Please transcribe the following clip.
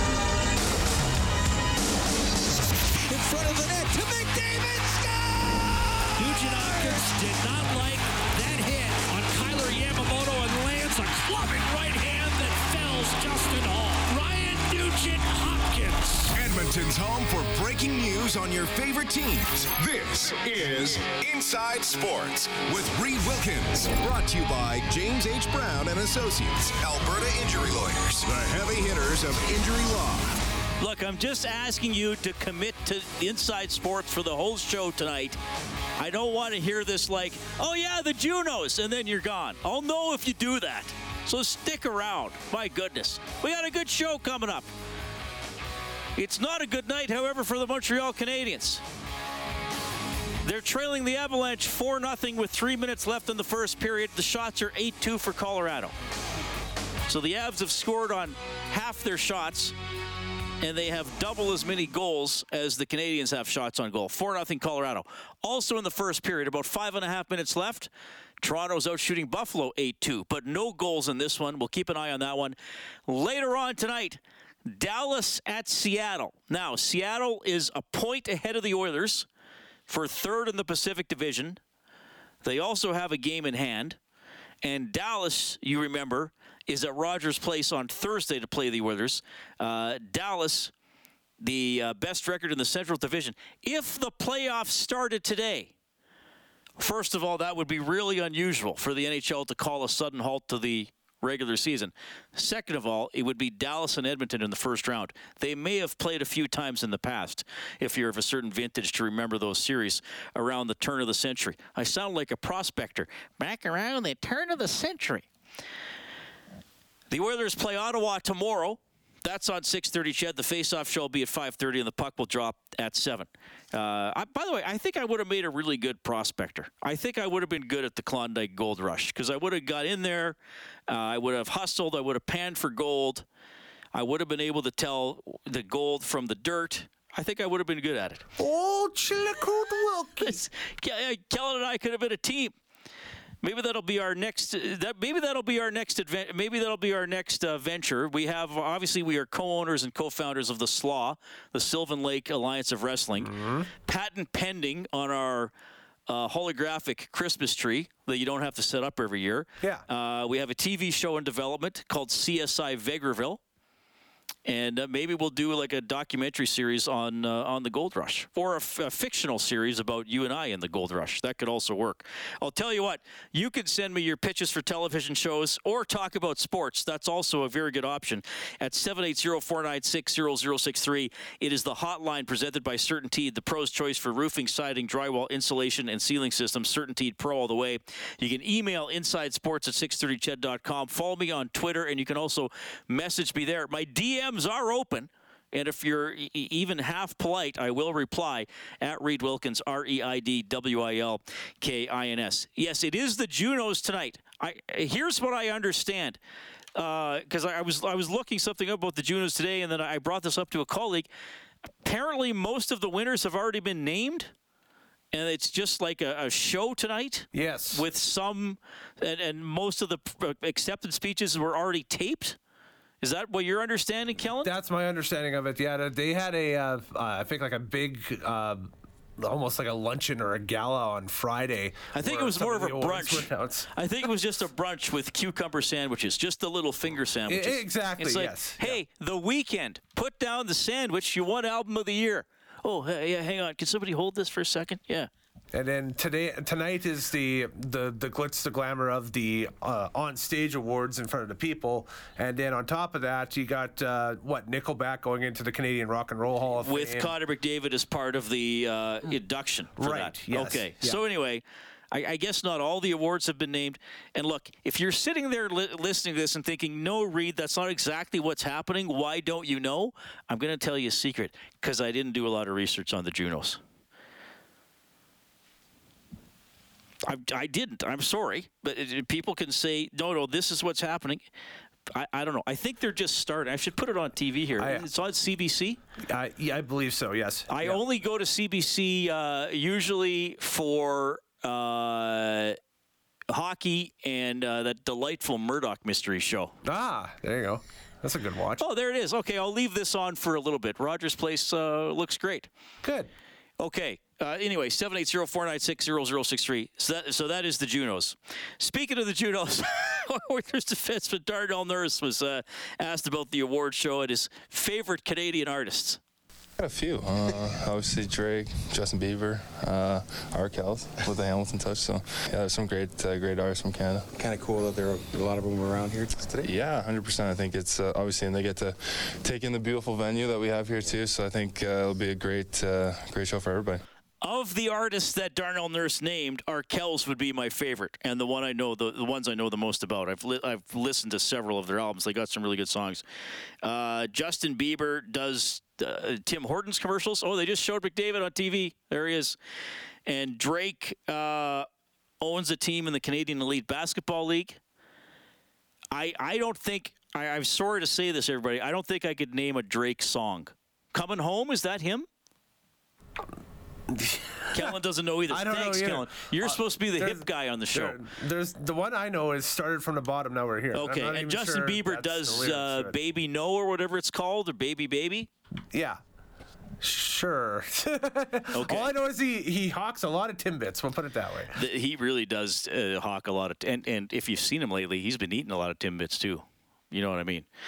To McDavid. Score! Nugent Hopkins did not like that hit on Kailer Yamamoto and lands a clubbing right hand that fells Justin Holl. Ryan Nugent Hopkins. Edmonton's home for breaking news on your favorite teams. This is Inside Sports with Reed Wilkins. Brought to you by James H. Brown and Associates, Alberta Injury Lawyers, the heavy hitters of injury law. Look, I'm just asking you to commit to Inside Sports for the whole show tonight. I don't want to hear this like, oh yeah, the Junos, and then you're gone. I'll know if you do that. So stick around. My goodness. We got a good show coming up. It's not a good night, however, for the Montreal Canadiens. They're trailing the Avalanche 4 0 with three minutes left in the first period. The shots are 8 2 for Colorado. So the Avs have scored on half their shots, and they have double as many goals as the Canadiens have shots on goal. 4 0 Colorado. Also in the first period, about five and a half minutes left. Toronto's out shooting Buffalo 8 2, but no goals in this one. We'll keep an eye on that one. Later on tonight, Dallas at Seattle. Now, Seattle is a point ahead of the Oilers for third in the Pacific Division. They also have a game in hand. And Dallas, you remember, is at Rogers Place on Thursday to play the Oilers. Uh, Dallas, the uh, best record in the Central Division. If the playoffs started today, first of all, that would be really unusual for the NHL to call a sudden halt to the regular season. Second of all, it would be Dallas and Edmonton in the first round. They may have played a few times in the past, if you're of a certain vintage to remember those series around the turn of the century. I sound like a prospector. Back around the turn of the century. The Oilers play Ottawa tomorrow. That's on 6:30. CHED, the face-off show will be at 5:30, and the puck will drop at seven. Uh, I, by the way, I think I would have made a really good prospector. I think I would have been good at the Klondike Gold Rush because I would have got in there. Uh, I would have hustled. I would have panned for gold. I would have been able to tell the gold from the dirt. I think I would have been good at it. Oh, Chilkoot Wilkins. Ke- Kellen and I could have been a team. Maybe that'll be our next. uh, That maybe that'll be our next advent. Maybe that'll be our next uh, venture. We have obviously we are co-owners and co-founders of the SLAW, the Sylvan Lake Alliance of Wrestling. Patent pending on our uh, holographic Christmas tree that you don't have to set up every year. Yeah. Uh, we have a TV show in development called CSI Vegreville and uh, maybe we'll do like a documentary series on uh, on the gold rush or a, f- a fictional series about you and I in the gold rush. That could also work. I'll tell you what, you can send me your pitches for television shows or talk about sports. That's also a very good option at 780-496-0063. It is the hotline presented by CertainTeed, the pro's choice for roofing, siding, drywall, insulation, and ceiling systems. CertainTeed Pro all the way. You can email insidesports at 630ched.com. Follow me on Twitter, and you can also message me there. My DMs are open. And if you're e- even half polite, I will reply at Reed Wilkins, R E I D W I L K I N S. Yes, it is the Junos tonight. I here's what I understand because I, I was I was looking something up about the Junos today, and then I brought this up to a colleague. Apparently, most of the winners have already been named, and it's just like a, a show tonight Yes. with some, and, and most of the uh, acceptance speeches were already taped. Is that what you're understanding, Kellen? That's my understanding of it. Yeah, they had a, uh, uh, I think like a big, uh, almost like a luncheon or a gala on Friday. I think it was more of a brunch. I think it was just a brunch with cucumber sandwiches, just the little finger sandwiches. Exactly, It's like, yes, hey, the weekend, put down the sandwich. You won album of the year. Oh, yeah, hang on. Can somebody hold this for a second? Yeah. And then today, tonight is the the the glitz, the glamour of the uh, on stage awards in front of the people. And then on top of that, you got uh, what Nickelback going into the Canadian Rock and Roll Hall of With Fame. Connor McDavid as part of the uh, induction for Right, that. yes, Okay. yeah. So anyway, I, I, guess not all the awards have been named. And look, if you're sitting there li- listening to this and thinking, no, Reed, that's not exactly what's happening, why don't you know? I'm going to tell you a secret because I didn't do a lot of research on the Junos. I, I didn't. I'm sorry. But it, people can say, no, no, this is what's happening. I, I, don't know. I think they're just starting. I should put it on TV here. I, it's on CBC. I, yeah, I believe so. Yes. I yeah. only go to CBC uh, usually for uh, hockey and uh, that delightful Murdoch mystery show. Ah, there you go. That's a good watch. Oh, there it is. Okay, I'll leave this on for a little bit. Rogers Place uh, looks great. Good. Okay. Uh, anyway, 780-496-0063. So that, so that is the Junos. Speaking of the Junos, Oilers defenseman Darnell Nurse was uh, asked about the award show and his favorite Canadian artists. Got a few. Uh, obviously Drake, Justin Bieber, uh, Arkells with the Hamilton touch. So yeah, there's some great, uh, great artists from Canada. Kind of cool that there are a lot of them around here today. Yeah, 100%. I think it's uh, obviously, and they get to take in the beautiful venue that we have here too. So I think uh, it'll be a great, uh, great show for everybody. Of the artists that Darnell Nurse named, Arkells would be my favorite, and the one I know, the, the ones I know the most about. I've li- I've listened to several of their albums. They got some really good songs. Uh, Justin Bieber does uh, Tim Hortons commercials. Oh, they just showed McDavid on TV. There he is. And Drake uh, owns a team in the Canadian Elite Basketball League. I I don't think I, I'm sorry to say this, everybody. I don't think I could name a Drake song. Coming home is that him? Kellen doesn't know either. I don't Thanks, know Kellen. You're uh, supposed to be the hip guy on the show. There, there's the one I know is started from the bottom. Now we're here. Okay, and Justin sure Bieber does uh, "Baby No" or whatever it's called, or "Baby Baby." Yeah. Sure. okay. All I know is he, he hawks a lot of Timbits. We'll put it that way. The, he really does uh, hawk a lot of, t- and and if you've seen him lately, he's been eating a lot of Timbits too. You know what I mean?